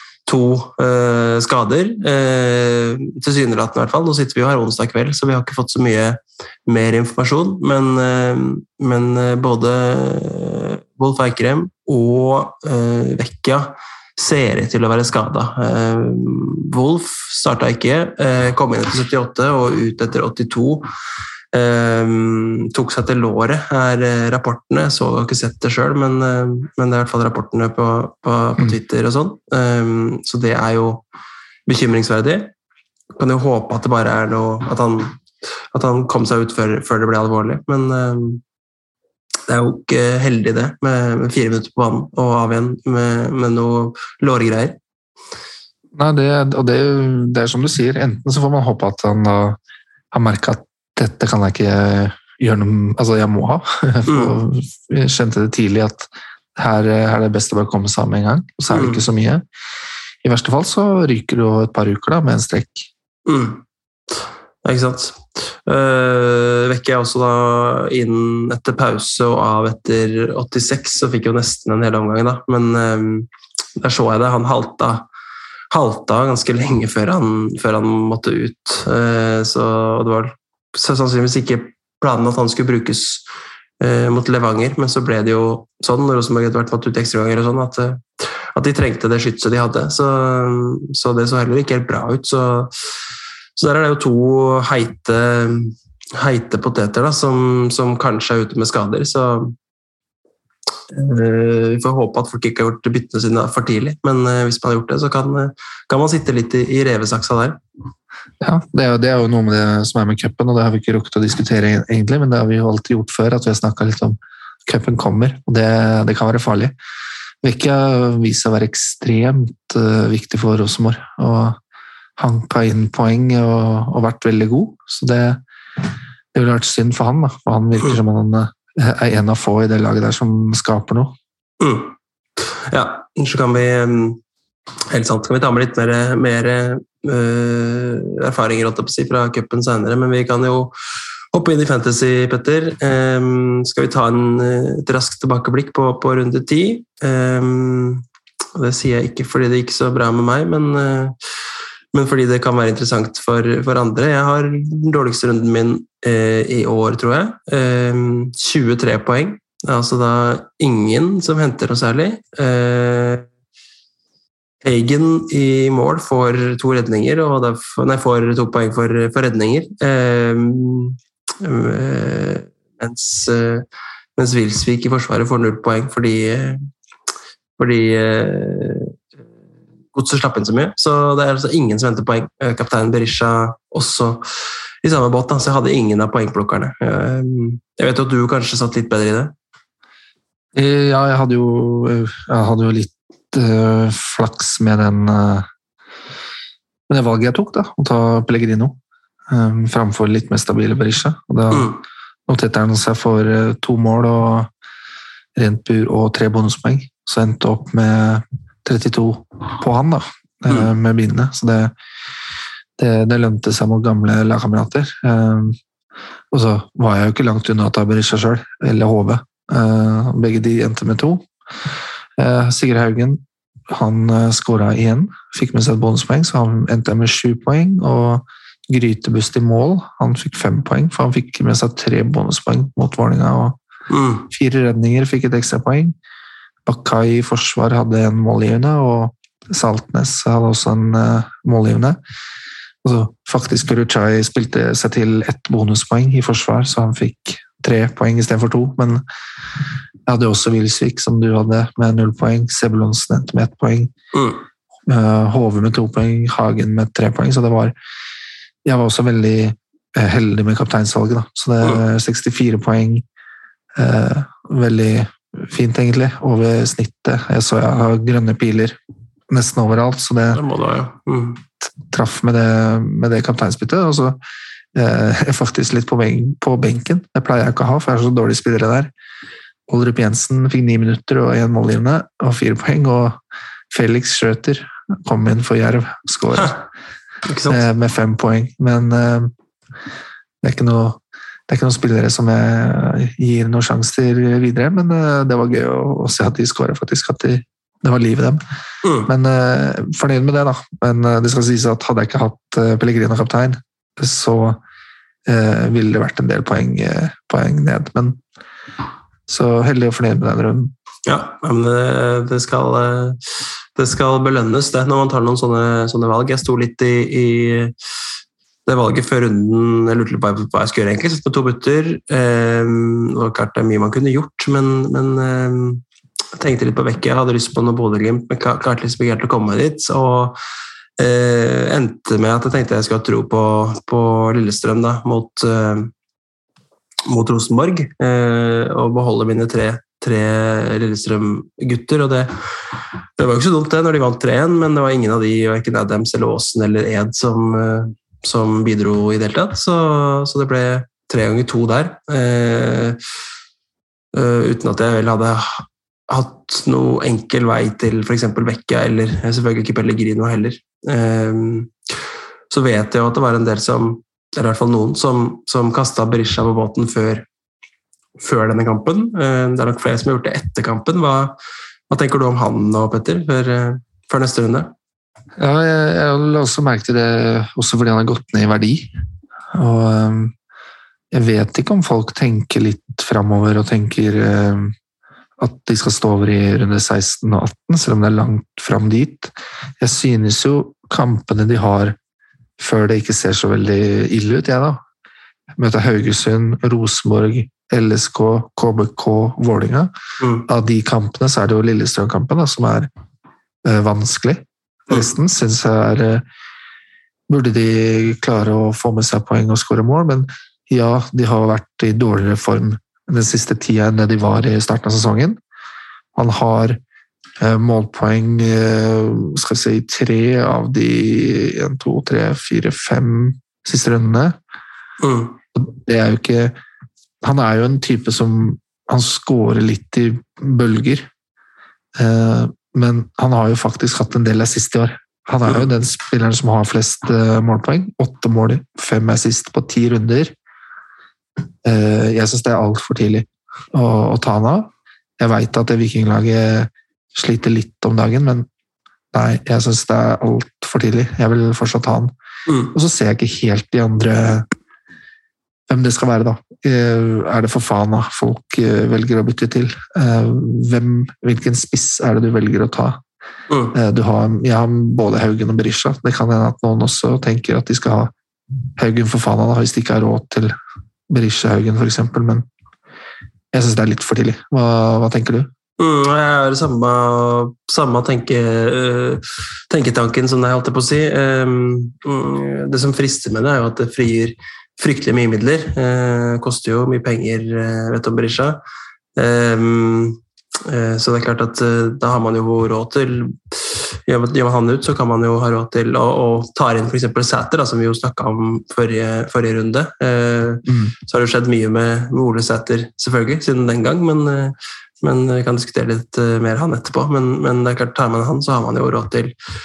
to uh, skader. Uh, Tilsynelatende, i hvert fall. Nå sitter vi jo her onsdag kveld, så vi har ikke fått så mye mer informasjon. Men, uh, men både Wolf Eikrem og uh, Vecchia ser ut til å være skada. Wolf starta ikke, kom inn etter 78 og ut etter 82. Um, tok seg til låret, er uh, rapportene. Jeg så har ikke sett det sjøl, men, uh, men, det er i hvert fall rapportene på, på, på mm. Twitter og sånn. Um, så det er jo bekymringsverdig. Kan jo håpe at det bare er noe At han, at han kom seg ut før, før det ble alvorlig. Men um, det er jo ikke heldig, det, med, med fire minutter på banen og av igjen med, med noe lårgreier. Nei, det, og det, det, er som du sier, enten så får man håpe at han har merka at dette kan jeg ikke gjøre noe Altså, jeg må ha. For jeg skjønte det tidlig at her, her er det best å bare komme sammen med en gang. Og så er det mm. ikke så mye. i verste fall så ryker du et par uker da, med en strekk. Mm. Ikke sant. Uh, vekker jeg også da inn etter pause og av etter 86, så fikk jeg jo nesten en hel omgang, da. Men uh, der så jeg det. Han halta, halta ganske lenge før han, før han måtte ut. Uh, så det var sannsynligvis ikke planen at han skulle brukes mot Levanger, men så ble det jo sånn når Rosenborg etter hvert måtte ut ekstraganger og sånn, at, at de trengte det skytset de hadde. Så, så det så heller ikke helt bra ut. så så der er det jo to heite, heite poteter da, som, som, kanskje er ute med skader. Så vi får håpe at folk ikke har gjort byttene sine for tidlig. Men uh, hvis man har gjort det, så kan, kan man sitte litt i, revesaksa der. Ja, det er, det er, jo noe med det som er med cupen, og det har vi ikke rukket å diskutere egentlig, men det har vi jo alltid gjort før, at vi har snakka litt om cupen kommer, og det, det, kan være farlig. Vekka viser seg å være ekstremt viktig for Rosenborg. og hanka inn poeng og, og, vært veldig god. Så det, det ville vært synd for han. Da. For han virker som han eh, er en av få i det laget der som skaper noe. Mm. Ja, så kan vi mm, helt sant, kan vi ta med litt mer, mer uh, erfaringer si, fra cupen senere, men vi kan jo hoppe inn i Fantasy, Petter. Um, skal vi ta en, et raskt tilbakeblikk på, på runde ti? Um, det sier jeg ikke fordi det gikk så bra med meg, men uh, men fordi det kan være interessant for, for andre. Jeg har den dårligste runden min eh, i år, tror jeg. Eh, 23 poeng. Det er altså da ingen som henter noe særlig. Eh, Hagen i mål får to redninger, og derfor, nei, får to poeng for, for redninger. Eh, eh, mens, eh, mens Wilsvik i Forsvaret får null poeng fordi, fordi Godset slapp inn så mye, så det er altså ingen som venter poeng. Eh, kaptein Berisha også i samme båt, da, så jeg hadde ingen av poengplukkerne. Eh, jeg vet jo at du kanskje satt litt bedre i det? Eh, ja, jeg hadde jo, jeg hadde jo litt uh, flaks med den uh, med det valget jeg tok, da, å ta Pellegrino um, framfor litt mer stabile Berisha. Og da mm. noterte han seg for uh, to mål og rent bur og tre bonuspoeng, så endte opp med 32 på han, da, eh, mm. med bindene. Så det, det, det, lønte seg mot gamle lagkamerater. Um, og så var jeg jo ikke langt unna å ta Berisha sjøl, eller HV. Uh, begge de endte med to. Sigurd Haugen han skåra igjen, fikk med seg et bonuspoeng, så han endte med sju poeng. Og Grytebust i mål, han fikk fem poeng, for han fikk med seg tre bonuspoeng mot Vålerenga. Og mm. fire redninger fikk et ekstrapoeng. Bakai i forsvar hadde en målgivende, og Saltnes hadde også en uh, målgivende. Altså, faktisk Ruchai spilte seg til ett bonuspoeng i forsvar, så han fikk tre poeng istedenfor to. Men jeg hadde også Wilsvik, som du hadde, med null poeng. Sebulonsen endte med ett poeng. Mm. Uh, Hove med to poeng, Hagen med tre poeng. Så det var Jeg var også veldig uh, heldig med kapteinsvalget, da. Så det er 64 mm. poeng. Veldig fint, egentlig. Over snittet. Jeg så jeg har grønne piler nesten overalt, så det, det da, ja. mm. traff med det, med det kapteinsbyttet. Og så eh, er faktisk litt på, ben, på, benken. Det pleier jeg ikke å ha, for jeg er så dårlig spillere der. Olrup Jensen fikk ni minutter og én målgivende og fire poeng. Og Felix Schrøter kom inn for Jerv, skåret eh, med fem poeng. Men eh, det er ikke noe det er ikke noen spillere som gir noen sjanser videre, men eh, det var gøy å, se at de skåra, faktisk. At de, det var liv i dem. Mm. Men uh, fornøyd med det, da. Men uh, det skal sies at hadde jeg ikke hatt uh, Pellegrino kaptein, så uh, ville det vært en del poeng, poeng ned. Men så heldig og fornøyd med den runden. Ja, men det, det, skal, det skal belønnes, det, når man tar noen sånne, sånne valg. Jeg sto litt i, i det valget før runden Jeg lurte på hva jeg skulle gjøre, egentlig. Sette på to butter. Um, det var klart det er mye man kunne gjort, men, men um, jeg tenkte litt på Vekke. Jeg hadde lyst på noe Bodø-Glimt, men klarte liksom ikke helt å komme dit. Og uh, endte med at jeg tenkte jeg skulle ha tro på, på Lillestrøm da, mot, uh, mot Rosenborg. Uh, og beholde mine tre, tre Lillestrøm-gutter. Og det, det, var jo ikke så dumt det når de vant 3-1, men det var ingen av de, verken Adams eller Aasen eller Ed, som som bidro i det hele tatt. Så, så, det ble tre ganger to der. Eh, uh, uten at jeg vel hadde hatt noe enkel vei til f.eks. Vecchia, eller selvfølgelig ikke Pellegrino heller. Eh, så vet jeg jo at det var en del som, eller i hvert fall noen, som, som kasta Berisha på båten før, før denne kampen. Eh, det er nok flere som har gjort det etter kampen. Hva, hva tenker du om han nå, Petter, før, uh, før neste runde? Ja, jeg, jeg la også merke til det også fordi han har gått ned i verdi. Og um, jeg vet ikke om folk tenker litt framover og tenker um, at de skal stå over i runde 16 og 18, selv om det er langt fram dit. Jeg synes jo kampene de har før det ikke ser så veldig ille ut, jeg, da. Møter Haugesund, Rosenborg, LSK, KBK, Vålinga. Mm. Av de kampene så er det jo Lillestrøm-kampen som er uh, vanskelig. Resten syns jeg er uh, Burde de klare å få med seg poeng og skåre mål, men ja, de har vært i dårligere form den siste tida enn det de var i starten av sesongen. Han har eh, målpoeng eh, skal vi si, tre av de én, to, tre, fire, fem siste rundene. Mm. Det er jo ikke Han er jo en type som Han scorer litt i bølger. Eh, men han har jo faktisk hatt en del assist i år. Han er jo den spilleren som har flest målpoeng. Åtte mål, fem assist på ti runder. Eh, jeg syns det er altfor tidlig å, å, ta han av. Jeg veit at det vikinglaget sliter litt om dagen, men nei, jeg syns det er altfor tidlig. Jeg vil fortsatt ha han. Mm. Og så ser jeg ikke helt de andre hvem det skal være, da. Eh, er det for faen da folk eh, velger å bytte til? Hvem, hvilken spiss er det du velger å ta? Mm. Du har, jeg har både Haugen og Berisha. Det kan hende at noen også tenker at de skal ha Haugen for faen da, hvis de ikke har råd til Berisha-Haugen f.eks., men jeg syns det er litt for tidlig. Hva, hva tenker du? Mm, jeg har samme, samme tenke, uh, tenketanken som deg, holdt jeg på å si. Um, det som frister med det, er jo at det frigjør fryktelig mye midler. Eh, koster jo mye penger, uh, vet du om Berisha. Um, Eh, så det er klart at eh, da har man jo råd til Gjør man han ut, så kan man jo ha råd til å, å ta inn f.eks. Sæter, som vi jo snakka om forrige, forrige runde. Eh, mm. Så har det skjedd mye med, med Ole Sæter, selvfølgelig, siden den gang. Men, men vi kan diskutere litt mer han etterpå. Men, men, det er klart, tar man han, så har man jo råd til,